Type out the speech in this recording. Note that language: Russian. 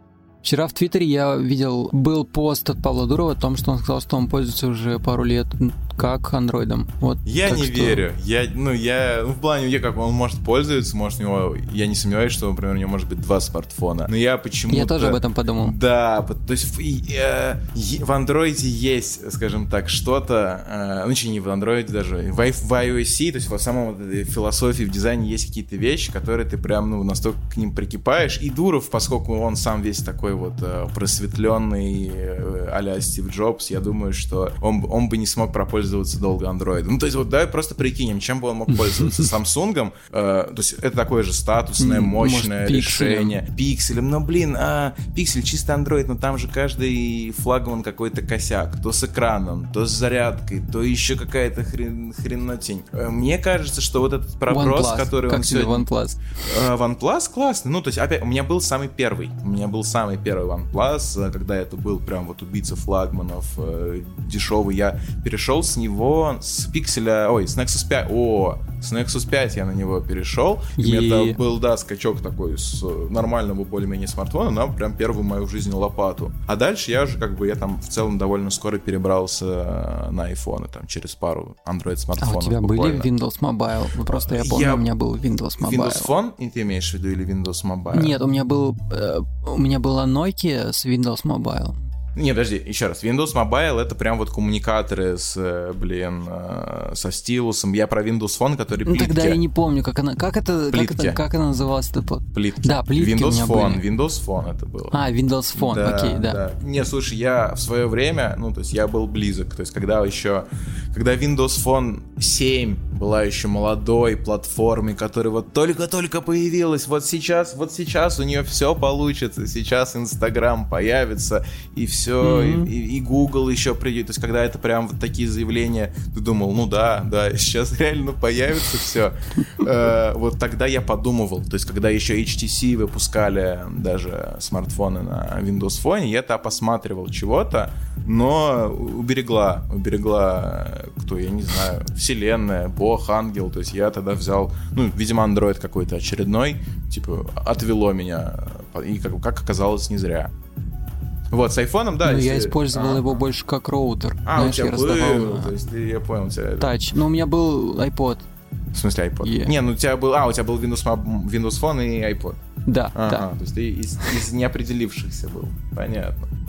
Вчера в Твиттере я видел, был пост от Павла Дурова о том, что он сказал, что он пользуется уже пару лет как андроидом. Вот, Я не что- верю. Я, ну, я, ну, в плане, я как, он может пользоваться, может, у него, я не сомневаюсь, что, например, у него может быть два смартфона. Но я почему-то... Я тоже об этом подумал. Да, то есть в, э, в андроиде есть, скажем так, что-то, э, ну, не в андроиде даже, в, в iOS, то есть в самом философии, в дизайне есть какие-то вещи, которые ты прям, ну, настолько к ним прикипаешь. И Дуров, поскольку он сам весь такой вот э, просветленный э, а-ля Стив Джобс, я думаю, что он, он бы не смог пропользоваться долго андроидом. Ну, то есть вот давай просто прикинем, чем бы он мог пользоваться. Самсунгом, э, то есть это такое же статусное, мощное может, решение. Пикселем, но, блин, а, пиксель чисто Android, но там же каждый флагман какой-то косяк. То с экраном, то с зарядкой, то еще какая-то хрен, хренотень. Э, Мне кажется, что вот этот проброс, OnePlus. который как он тебе сегодня... OnePlus? Э, OnePlus классный. Ну, то есть, опять, у меня был самый первый. У меня был самый первый OnePlus, э, когда это был прям вот убийца флагманов, э, дешевый. Я перешел с него с пикселя, ой, с Nexus 5. О, с Nexus 5 я на него перешел. И Е. там был, да, скачок такой с нормального более-менее смартфона на прям первую мою в жизни лопату. А дальше я уже как бы, я там в целом довольно скоро перебрался э, на iPhone, там через пару Android А смартфонов. у тебя буквально. были Windows Mobile? Ну, Просто я помню, Я- у меня был Windows Mobile. Windows Phone, и ты имеешь в виду, или Windows Mobile? Нет, у меня был э, у меня была Nokia с Windows Mobile. Не, подожди, еще раз. Windows Mobile это прям вот коммуникаторы с, э, блин, э, со стилусом. Я про Windows Phone, который Ну плитки. тогда я не помню, как она, как это, как Плитки. это, как она называлась? эта плат- Плитки. Да, плитки Windows Phone, были. Windows Phone это было. А, Windows Phone, окей, да. Не, слушай, я в свое время, ну, то есть я был близок. То есть когда еще, когда Windows Phone 7 была еще молодой платформой, которая вот только-только появилась, вот сейчас, вот сейчас у нее все получится, сейчас Инстаграм появится, и все, Мгм. и, и Google еще придет. То есть когда это прям вот такие заявления, ты думал, ну да, да, сейчас реально появится все. Вот тогда я подумывал, то есть когда еще HTC выпускали даже смартфоны на Windows Phone, я это посматривал чего-то, но уберегла, уберегла, э, кто, я не знаю, вселенная, бог, ангел, то есть я тогда взял, ну, видимо, Android какой-то очередной, типа, отвело меня, и как, как оказалось, не зря. Вот, с айфоном, да. Ну, если- я использовал А. его больше как роутер. А, Знаешь, у тебя я раздавал был, на то есть я понял тебя. тач. Ну, у меня был iPod. В смысле iPod? Е. Не, ну у тебя был, а, у тебя был Windows, Windows Phone и iPod. Да, Ага, да. то есть ты из, из неопределившихся был. Понятно.